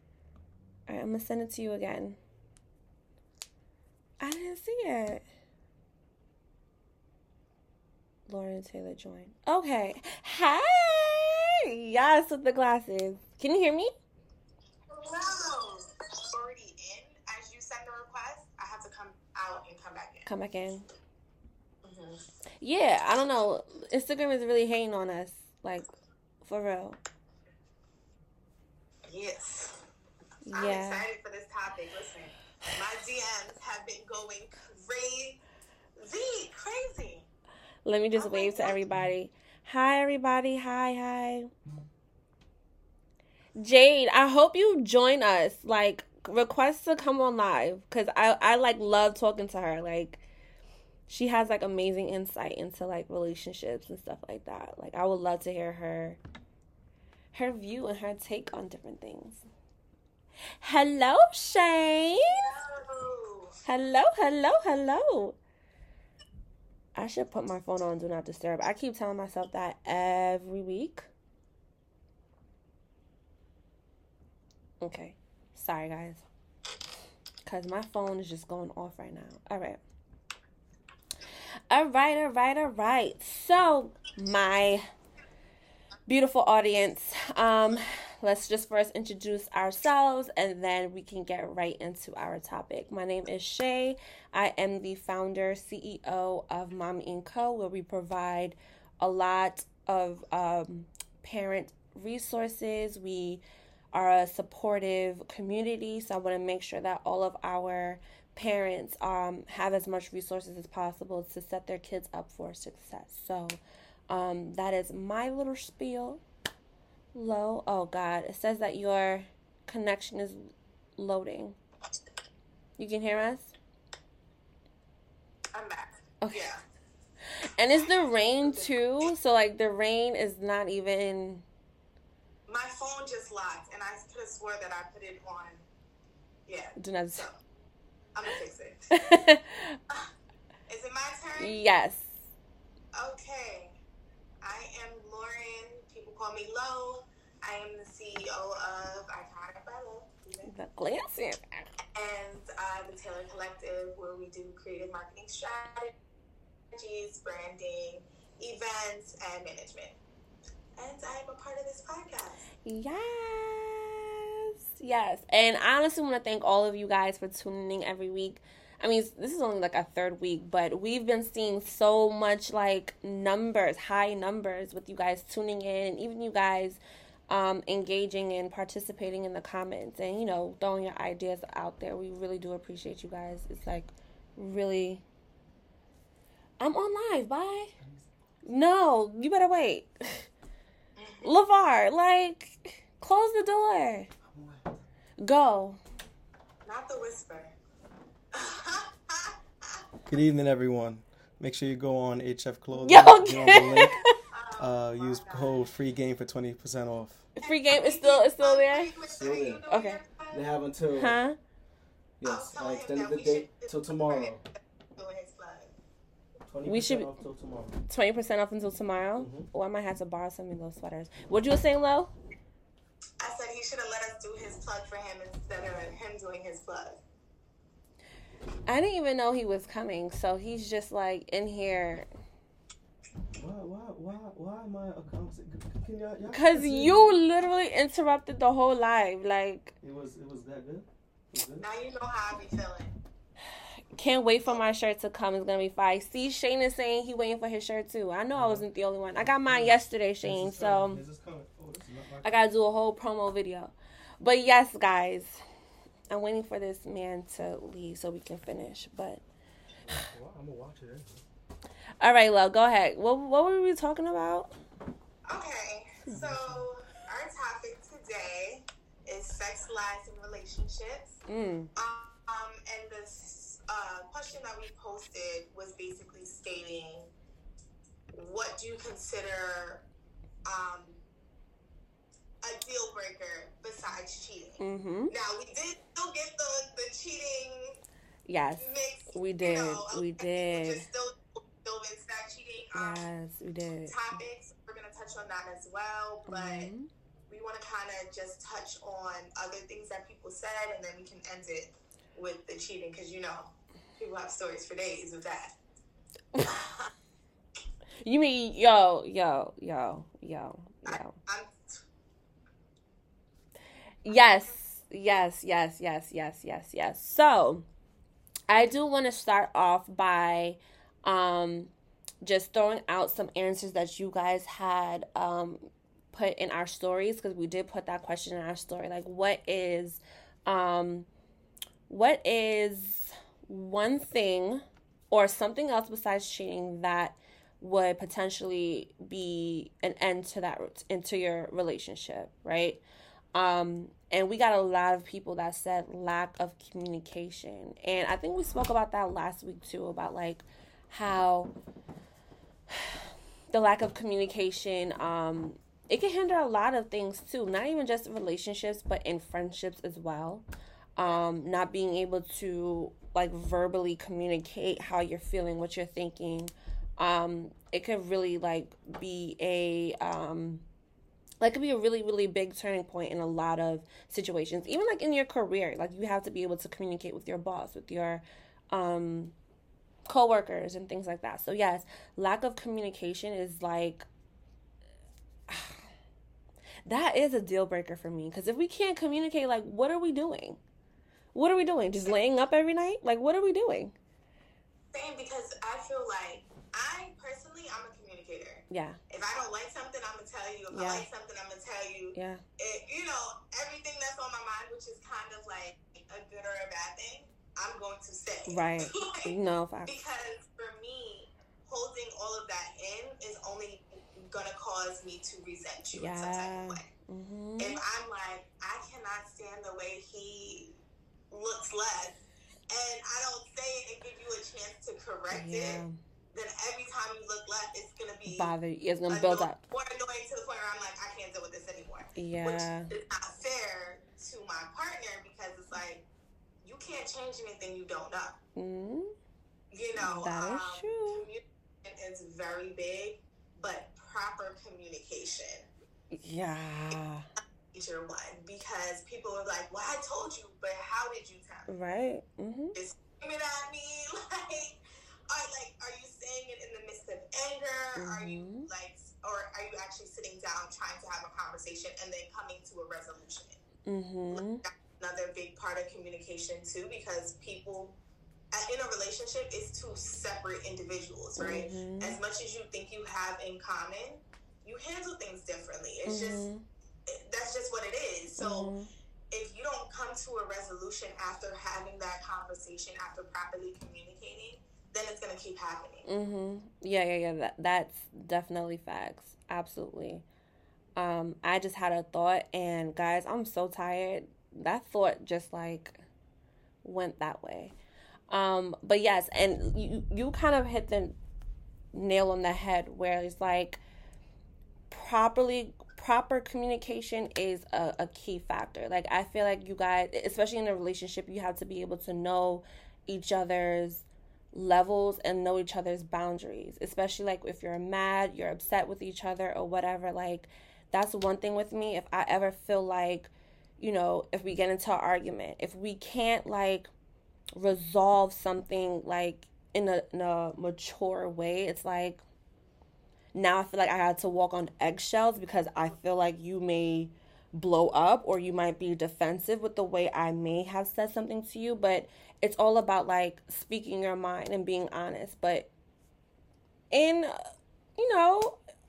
All right, I'm gonna send it to you again. I didn't see it. Lauren Taylor joined. Okay. Hi. Yes, with the glasses. Can you hear me? Hello. Already in. As you send the request, I have to come out and come back in. Come back in. Yeah, I don't know. Instagram is really hating on us, like for real. Yes. Yeah. I'm excited for this topic. Listen, my DMs have been going crazy, crazy. Let me just wave to everybody. Hi, everybody. Hi, hi. Jade, I hope you join us. Like, request to come on live because I I like love talking to her. Like, she has like amazing insight into like relationships and stuff like that. Like I would love to hear her her view and her take on different things. Hello, Shane. Hello, hello, hello. I should put my phone on do not disturb. I keep telling myself that every week. Okay. Sorry, guys. Because my phone is just going off right now. All right. All right, all right, all right. So, my beautiful audience, um, let's just first introduce ourselves and then we can get right into our topic. My name is Shea. I am the founder, CEO of Mommy & Co., where we provide a lot of um, parent resources. We are a supportive community, so I want to make sure that all of our parents um, have as much resources as possible to set their kids up for success. So um, that is my little spiel. Lo. Oh God, it says that your connection is loading. You can hear us. I'm back. Okay. Yeah. And it's the rain too, so like the rain is not even. My phone just locked, and I could have swore that I put it on. Yeah. Do not. So I'm gonna fix it. Is it my turn? yes. Okay. I am Lauren. People call me Lo. I am the CEO of Iconic by Lo. The glasses. And uh, the Taylor Collective, where we do creative marketing strategies, branding, events, and management. And I am a part of this podcast. Yes. Yes. And I honestly want to thank all of you guys for tuning in every week. I mean, this is only like a third week, but we've been seeing so much like numbers, high numbers with you guys tuning in, and even you guys um, engaging and participating in the comments and, you know, throwing your ideas out there. We really do appreciate you guys. It's like really. I'm on live. Bye. No, you better wait. LeVar, like, close the door. Go. Not the whisper. Good evening, everyone. Make sure you go on HF Clothing. Yo, Go on the link. Oh, Uh, use code free game for twenty percent off. Free game is still is still there. Still there. Okay. They have until Huh? yes, I'll I extended the date till tomorrow. Doing his plug. Twenty We should- percent off till tomorrow. Twenty percent off until tomorrow. Mhm. Oh, I might have to borrow some of those sweaters. What you were saying, Lo? I he should have let us do his plug for him instead of him doing his plug. I didn't even know he was coming, so he's just like in here. Why, why, why, why am I a conversation? Can y'all, y'all Cause you literally interrupted the whole live. Like, It was, it was that good. Was good? Now you know how I be feeling. can't wait for my shirt to come. It's gonna be fire. See, Shane is saying he waiting for his shirt too. I know I uh-huh. wasn't the only one. I got mine yesterday, Shane. This is So I gotta do a whole promo video. But yes, guys, I'm waiting for this man to leave so we can finish. But I'm gonna watch it. anyway. all right, love, go ahead. What what were we talking about? Okay, so our topic today is sex, lies, and relationships. Mm. Um, and the uh, question that we posted was basically stating, what do you consider um, a deal breaker besides cheating? Mm-hmm. Now we did still get the the cheating Yes, mix. we you did. know, We did. Just still still into that cheating um, Yes, we did. topics. We're gonna touch on that as well, but. Mhm. we want to kind of just touch on other things that people said, and then we can end it with the cheating because you know people have stories for days with that. You mean yo, yo, yo, yo, yo. I'm Yes, yes, yes, yes, yes, yes, yes. So, I do want to start off by um just throwing out some answers that you guys had um put in our stories because we did put that question in our story like what is um what is one thing or something else besides cheating that would potentially be an end to that into your relationship right um and we got a lot of people that said lack of communication. And i think we spoke about that last week too about like how the lack of communication um it can hinder a lot of things too. Not even just relationships but in friendships as well. Um not being able to like verbally communicate how you're feeling what you're thinking. Um it could really like be a um It could be a really, really big turning point in a lot of situations. Even like in your career, like you have to be able to communicate with your boss, with your um, coworkers, and things like that. So yes, lack of communication is like that is a deal breaker for me because if we can't communicate, like, what are we doing? What are we doing? Just laying up every night? Like, what are we doing? Same because I feel like I personally, I'm a communicator. Yeah. If I don't like something, I'm gonna tell you. If Yeah. I like something, I'm gonna tell you. Yeah. It, you know, everything that's on my mind, which is kind of like a good or a bad thing, I'm going to say. Right. Like, No facts. because for me, holding all of that in is only gonna cause me to resent you in some type of way. Mm-hmm. If I'm like, I cannot stand the way he looks less, and I don't say it and give you a chance to correct Yeah. it, then every time you look left, it's gonna be Bother. It's gonna build up. more annoying to the point where I'm like, I can't deal with this anymore. Yeah. Which is not fair to my partner because it's like you can't change anything you don't know. Mm-hmm. You know, That is um, true. communication is very big, but proper communication Yeah. major one because people are like, "Well, I told you, but how did you tell?" me?" Right. Mm-hmm. Just screaming at me, like, are like, are you saying it in the midst of anger? Are you Mhm. like, or are you actually sitting down trying to have a conversation and then coming to a resolution? Mm-hmm. That's another big part of communication too, because people in a relationship is two separate individuals, right? Mhm. As much as you think you have in common, you handle things differently. It's just Mhm. it- that's just what it is. So Mhm. if you don't come to a resolution after having that conversation, after properly communicating, then it's gonna keep happening. Mm-hmm. Yeah, yeah, yeah. That that's definitely facts. Absolutely. Um, I just had a thought, and guys, I'm so tired. That thought just like went that way. Um, but yes, and you you kind of hit the nail on the head where it's like properly proper communication is a, a key factor. Like I feel like you guys, especially in a relationship, you have to be able to know each other's levels and know each other's boundaries especially like if you're mad you're upset with each other or whatever like that's one thing with me. If i ever feel like you know if we get into an argument if we can't like resolve something like in a, in a mature way it's like now i feel like i had to walk on eggshells because i feel like you may blow up or you might be defensive with the way i may have said something to you but it's all about like speaking your mind and being honest but in you know